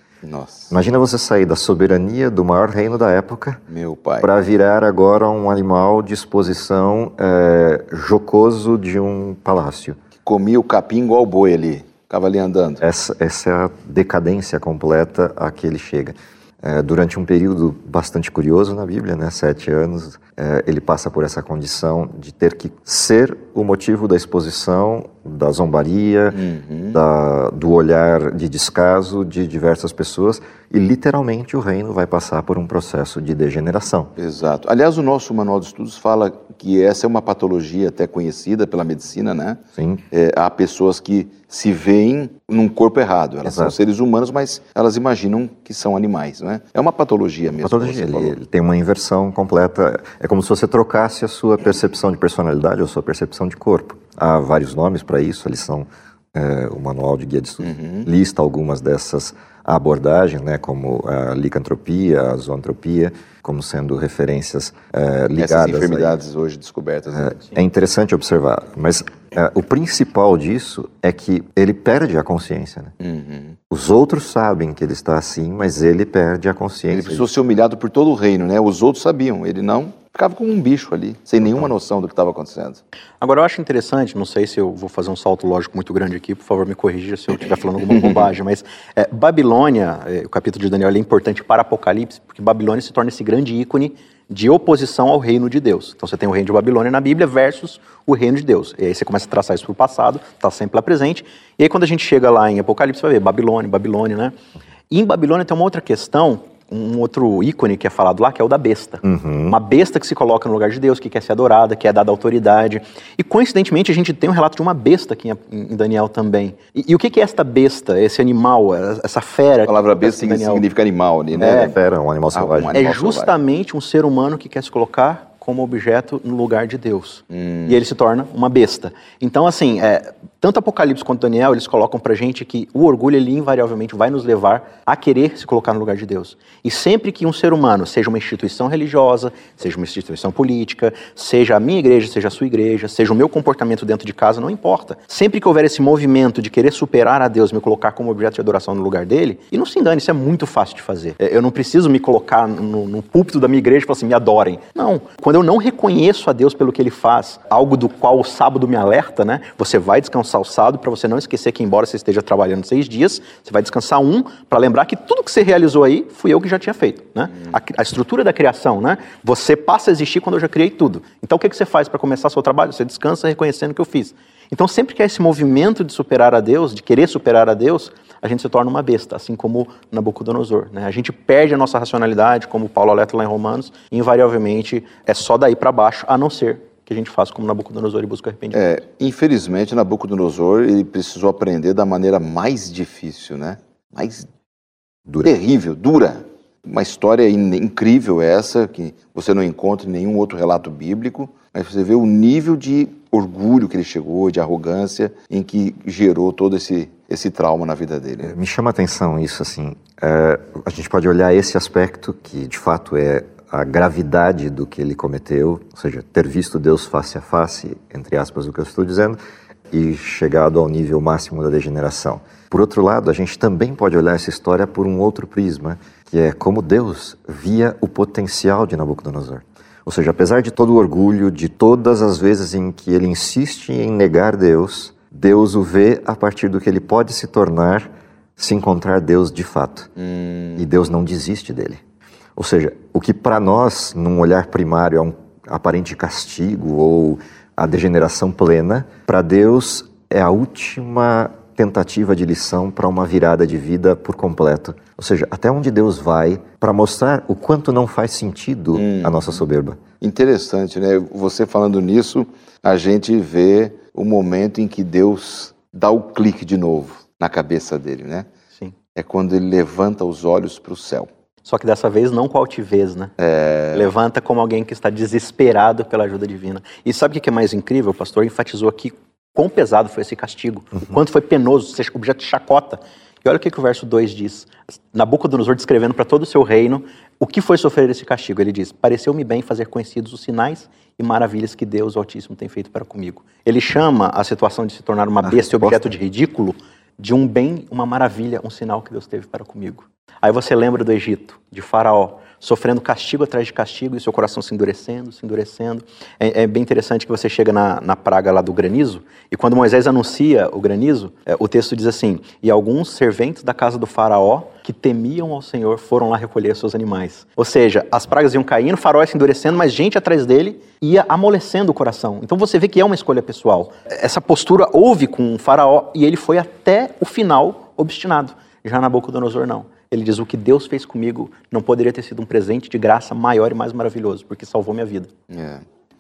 Nossa. Imagina você sair da soberania do maior reino da época para virar agora um animal de exposição é, jocoso de um palácio. Que comia o capim igual o boi ali, ficava ali andando. Essa, essa é a decadência completa a que ele chega. é, durante um período bastante curioso na Bíblia, né, sete anos, é, ele passa por essa condição de ter que ser o motivo da exposição, da zombaria, uhum. da, do olhar de descaso de diversas pessoas e literalmente o reino vai passar por um processo de degeneração. Exato. Aliás, o nosso manual de estudos fala que essa é uma patologia até conhecida pela medicina, né? Sim. É, há pessoas que se veem num corpo errado. Elas Exato. são seres humanos, mas elas imaginam que são animais, não é? É uma patologia mesmo. Patologia. Ele, ele, tem uma inversão completa. É como se você trocasse a sua percepção de personalidade ou a sua percepção de corpo. Há vários nomes para isso. Eles são é, o manual de guia de estudo uhum. lista algumas dessas abordagens, né, como a licantropia, a zoantropia, como sendo referências é, ligadas. Essas enfermidades hoje descobertas. Né? É, é, interessante observar, mas é, o principal disso é que ele perde a consciência. Né? Uhum. Os outros sabem que ele está assim, mas ele perde a consciência. Ele precisou ser humilhado por todo o reino, né? Os outros sabiam, ele não ficava como um bicho ali, sem nenhuma noção do que estava acontecendo. Agora, eu acho interessante, não sei se eu vou fazer um salto lógico muito grande aqui, por favor me corrija se eu estiver falando alguma bobagem, mas é, Babilônia, é, o capítulo de Daniel é importante para Apocalipse, porque Babilônia se torna esse grande ícone de oposição ao reino de Deus. Então você tem o reino de Babilônia na Bíblia versus o reino de Deus. E aí você começa a traçar isso para o passado, está sempre lá presente. E aí quando a gente chega lá em Apocalipse, você vai ver Babilônia, Babilônia, né? E em Babilônia tem uma outra questão um outro ícone que é falado lá, que é o da besta. Uhum. Uma besta que se coloca no lugar de Deus, que quer ser adorada, que é dada autoridade. E coincidentemente a gente tem um relato de uma besta aqui em Daniel também. E, e o que é esta besta, esse animal, essa fera? A palavra besta significa animal ali, né? É, fera, um animal selvagem. Ah, um animal é justamente selvagem. um ser humano que quer se colocar como objeto no lugar de Deus. Hum. E ele se torna uma besta. Então, assim, é, tanto Apocalipse quanto Daniel, eles colocam pra gente que o orgulho, ele invariavelmente vai nos levar a querer se colocar no lugar de Deus. E sempre que um ser humano, seja uma instituição religiosa, seja uma instituição política, seja a minha igreja, seja a sua igreja, seja o meu comportamento dentro de casa, não importa. Sempre que houver esse movimento de querer superar a Deus, me colocar como objeto de adoração no lugar dele, e não se engane, isso é muito fácil de fazer. É, eu não preciso me colocar no, no púlpito da minha igreja e falar assim, me adorem. Não. Quando eu não reconheço a Deus pelo que ele faz, algo do qual o sábado me alerta, né? Você vai descansar salsado para você não esquecer que, embora você esteja trabalhando seis dias, você vai descansar um para lembrar que tudo que você realizou aí fui eu que já tinha feito. Né? A, a, estrutura da criação, né? Você passa a existir quando eu já criei tudo. Então o que, que você faz para começar seu trabalho? Você descansa reconhecendo que eu fiz. Então sempre que há esse movimento de superar a Deus, de querer superar a Deus, a gente se torna uma besta, assim como Nabucodonosor. Né? A gente perde a nossa racionalidade, como Paulo alerta lá em Romanos, e invariavelmente é só daí para baixo, a não ser que a gente faz como Nabucodonosor e busca arrependimento. É, infelizmente, Nabucodonosor ele precisou aprender da maneira mais difícil, né? Mais dura. terrível, dura. Uma história incrível essa, que você não encontra em nenhum outro relato bíblico, mas você vê o nível de orgulho que ele chegou, de arrogância, em que gerou todo esse, esse trauma na vida dele. Me chama a atenção isso, assim, é, a gente pode olhar esse aspecto, que de fato é a gravidade do que ele cometeu, ou seja, ter visto Deus face a face, entre aspas, o que eu estou dizendo, e chegado ao nível máximo da degeneração. Por outro lado, a gente também pode olhar essa história por um outro prisma, que é como Deus via o potencial de Nabucodonosor. Ou seja, apesar de todo o orgulho, de todas as vezes em que ele insiste em negar Deus, Deus o vê a partir do que ele pode se tornar se encontrar Deus de fato. Hum. E Deus não desiste dele. Ou seja, o que para nós, num olhar primário, é um aparente castigo ou a degeneração plena, para Deus é a última tentativa de lição para uma virada de vida por completo. Ou seja, até onde Deus vai para mostrar o quanto não faz sentido hum. a nossa soberba. Interessante, né? Você falando nisso, a gente vê o momento em que Deus dá o clique de novo na cabeça dele, né? Sim. É quando ele levanta os olhos para o céu. Só que dessa vez não com altivez, né? É... Levanta como alguém que está desesperado pela ajuda divina. E sabe o que é mais incrível? O pastor enfatizou aqui quão pesado foi esse castigo, uhum. quanto foi penoso, ser objeto de chacota. E olha o que, que o verso 2 diz. Nabucodonosor descrevendo para todo o seu reino o que foi sofrer esse castigo. Ele diz: Pareceu-me bem fazer conhecidos os sinais e maravilhas que Deus, Altíssimo, tem feito para comigo. Ele chama a situação de se tornar uma besta e objeto de ridículo de um bem, uma maravilha, um sinal que Deus teve para comigo. Aí você lembra do Egito, de Faraó, sofrendo castigo atrás de castigo e seu coração se endurecendo, se endurecendo. É, é bem interessante que você chega na, na, praga lá do granizo, e quando Moisés anuncia o granizo, é, o texto diz assim: E alguns serventes da casa do Faraó que temiam ao Senhor foram lá recolher seus animais. Ou seja, as pragas iam caindo, o faraó ia se endurecendo, mas gente atrás dele ia amolecendo o coração. Então você vê que é uma escolha pessoal. Essa postura houve com o faraó e ele foi até o final obstinado. Já Nabucodonosor não. Ele diz: O que Deus fez comigo não poderia ter sido um presente de graça maior e mais maravilhoso, porque salvou minha vida. É.